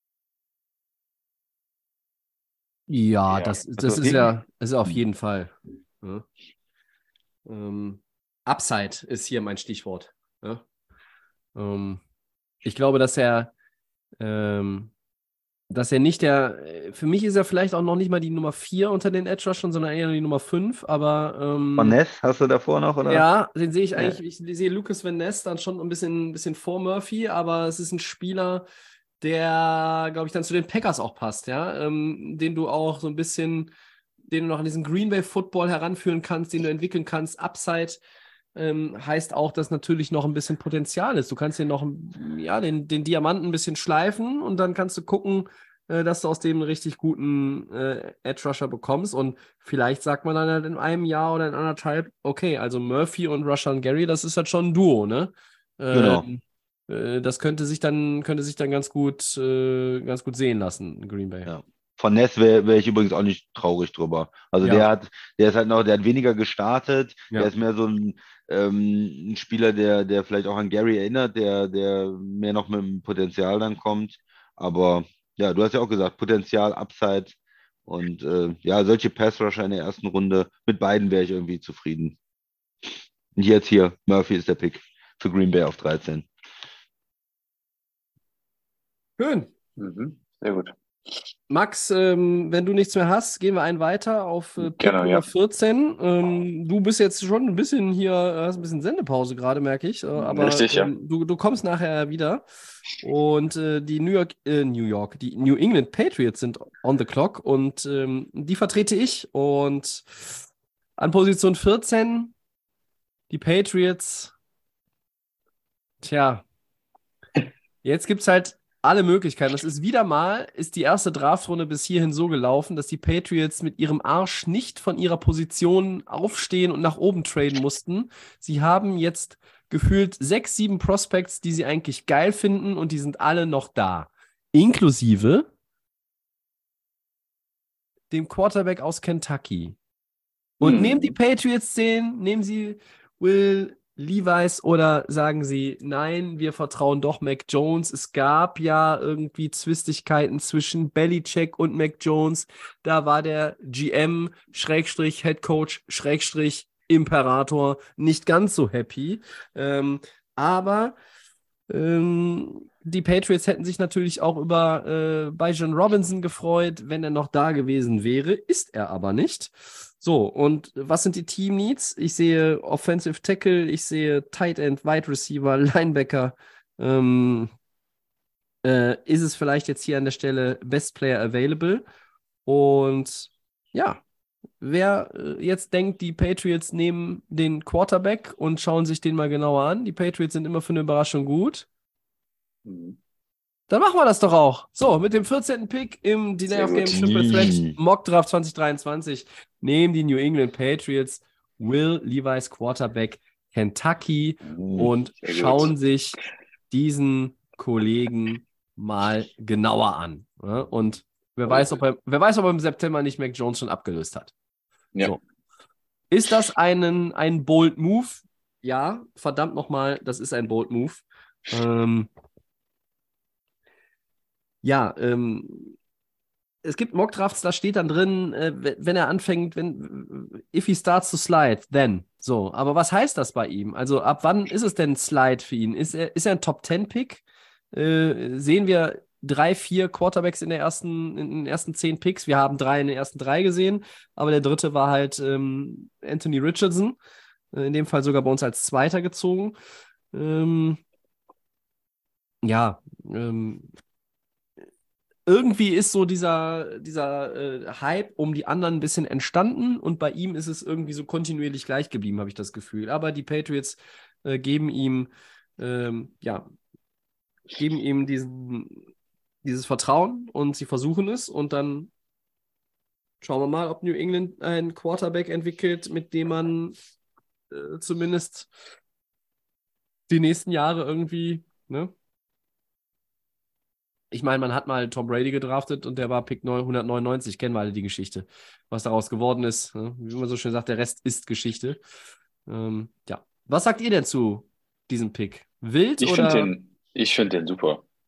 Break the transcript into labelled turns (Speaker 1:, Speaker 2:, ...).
Speaker 1: Ja, ja, das, das ist ja ist auf jeden Fall. Ja. Ähm, Upside ist hier mein Stichwort. Ja? Ähm, ich glaube, dass er, ähm, dass er nicht der, für mich ist er vielleicht auch noch nicht mal die Nummer 4 unter den Edge Rushern, sondern eher die Nummer 5, aber. Ähm,
Speaker 2: Van Ness hast du davor noch, oder?
Speaker 1: Ja, den sehe ich eigentlich, ja. ich sehe Lucas Van Ness dann schon ein bisschen, ein bisschen vor Murphy, aber es ist ein Spieler, der, glaube ich, dann zu den Packers auch passt, ja, ähm, den du auch so ein bisschen, den du noch an diesen Green Bay Football heranführen kannst, den du entwickeln kannst, Upside ähm, heißt auch, dass natürlich noch ein bisschen Potenzial ist. Du kannst hier noch ja, den, den Diamanten ein bisschen schleifen und dann kannst du gucken, äh, dass du aus dem einen richtig guten äh, Edge Rusher bekommst. Und vielleicht sagt man dann halt in einem Jahr oder in anderthalb, okay, also Murphy und Rushan Gary, das ist halt schon ein Duo, ne?
Speaker 2: Genau.
Speaker 1: Ähm, äh, das könnte sich dann, könnte sich dann ganz gut, äh, ganz gut sehen lassen, Green Bay.
Speaker 2: Ja. Von Ness wäre wär ich übrigens auch nicht traurig drüber. Also ja. der hat, der ist halt noch, der hat weniger gestartet. Ja. Der ist mehr so ein, ähm, ein Spieler, der, der vielleicht auch an Gary erinnert, der, der mehr noch mit dem Potenzial dann kommt. Aber ja, du hast ja auch gesagt, Potenzial, Upside und äh, ja, solche Pass-Rusher in der ersten Runde, mit beiden wäre ich irgendwie zufrieden. Und jetzt hier, Murphy ist der Pick für Green Bay auf 13.
Speaker 1: Schön.
Speaker 3: Mhm. Sehr gut.
Speaker 1: Max, ähm, wenn du nichts mehr hast, gehen wir einen weiter auf äh,
Speaker 3: genau,
Speaker 1: ja. 14. Ähm, du bist jetzt schon ein bisschen hier, hast ein bisschen Sendepause gerade, merke ich. Äh, aber
Speaker 3: Richtig,
Speaker 1: ähm, ja. du, du kommst nachher wieder. Und äh, die New York, äh, New York, die New England Patriots sind on the clock und ähm, die vertrete ich. Und an Position 14 die Patriots. Tja, jetzt gibt es halt alle Möglichkeiten. Das ist wieder mal, ist die erste Draftrunde bis hierhin so gelaufen, dass die Patriots mit ihrem Arsch nicht von ihrer Position aufstehen und nach oben traden mussten. Sie haben jetzt gefühlt sechs, sieben Prospects, die sie eigentlich geil finden und die sind alle noch da. Inklusive dem Quarterback aus Kentucky. Und hm. nehmen die Patriots den, nehmen sie Will Levi's oder sagen Sie, nein, wir vertrauen doch Mac Jones? Es gab ja irgendwie Zwistigkeiten zwischen Belichick und Mac Jones. Da war der GM, Schrägstrich, Head Coach, Schrägstrich, Imperator nicht ganz so happy. Ähm, aber ähm, die Patriots hätten sich natürlich auch über äh, bei John Robinson gefreut, wenn er noch da gewesen wäre. Ist er aber nicht. So, und was sind die Team Needs? Ich sehe Offensive Tackle, ich sehe Tight End, Wide Receiver, Linebacker. Ähm, äh, ist es vielleicht jetzt hier an der Stelle Best Player Available? Und ja, wer äh, jetzt denkt, die Patriots nehmen den Quarterback und schauen sich den mal genauer an. Die Patriots sind immer für eine Überraschung gut.
Speaker 3: Mhm.
Speaker 1: Dann machen wir das doch auch. So, mit dem 14. Pick im Delay
Speaker 3: Sehr
Speaker 1: of Game. Triple Threat. Mock Draft 2023 nehmen die New England Patriots Will Levi's Quarterback Kentucky und
Speaker 3: Sehr gut.
Speaker 1: schauen sich diesen Kollegen mal genauer an. Ja, und wer weiß, ob er, wer weiß, ob er im September nicht Mac Jones schon abgelöst hat.
Speaker 3: Ja.
Speaker 1: So. Ist das einen, ein Bold Move? Ja, verdammt nochmal, das ist ein Bold Move. Ähm, ja, ähm, es gibt Mockdrafts, da steht dann drin, äh, we- wenn er anfängt, wenn if he starts to slide, then. So, aber was heißt das bei ihm? Also ab wann ist es denn Slide für ihn? Ist er, ist er ein Top 10 Pick? Äh, sehen wir drei, vier Quarterbacks in der ersten, in den ersten zehn Picks? Wir haben drei in den ersten drei gesehen, aber der dritte war halt ähm, Anthony Richardson, äh, in dem Fall sogar bei uns als Zweiter gezogen. Ähm, ja, ähm, irgendwie ist so dieser, dieser äh, Hype um die anderen ein bisschen entstanden und bei ihm ist es irgendwie so kontinuierlich gleich geblieben, habe ich das Gefühl. Aber die Patriots äh, geben ihm, ähm, ja, geben ihm diesen, dieses Vertrauen und sie versuchen es und dann schauen wir mal, ob New England einen Quarterback entwickelt, mit dem man äh, zumindest die nächsten Jahre irgendwie, ne? Ich meine, man hat mal Tom Brady gedraftet und der war Pick 199, kennen wir alle die Geschichte. Was daraus geworden ist, ne? wie man so schön sagt, der Rest ist Geschichte. Ähm, ja. Was sagt ihr denn zu diesem Pick? Wild
Speaker 3: Ich
Speaker 1: oder?
Speaker 3: finde den, ich find den super.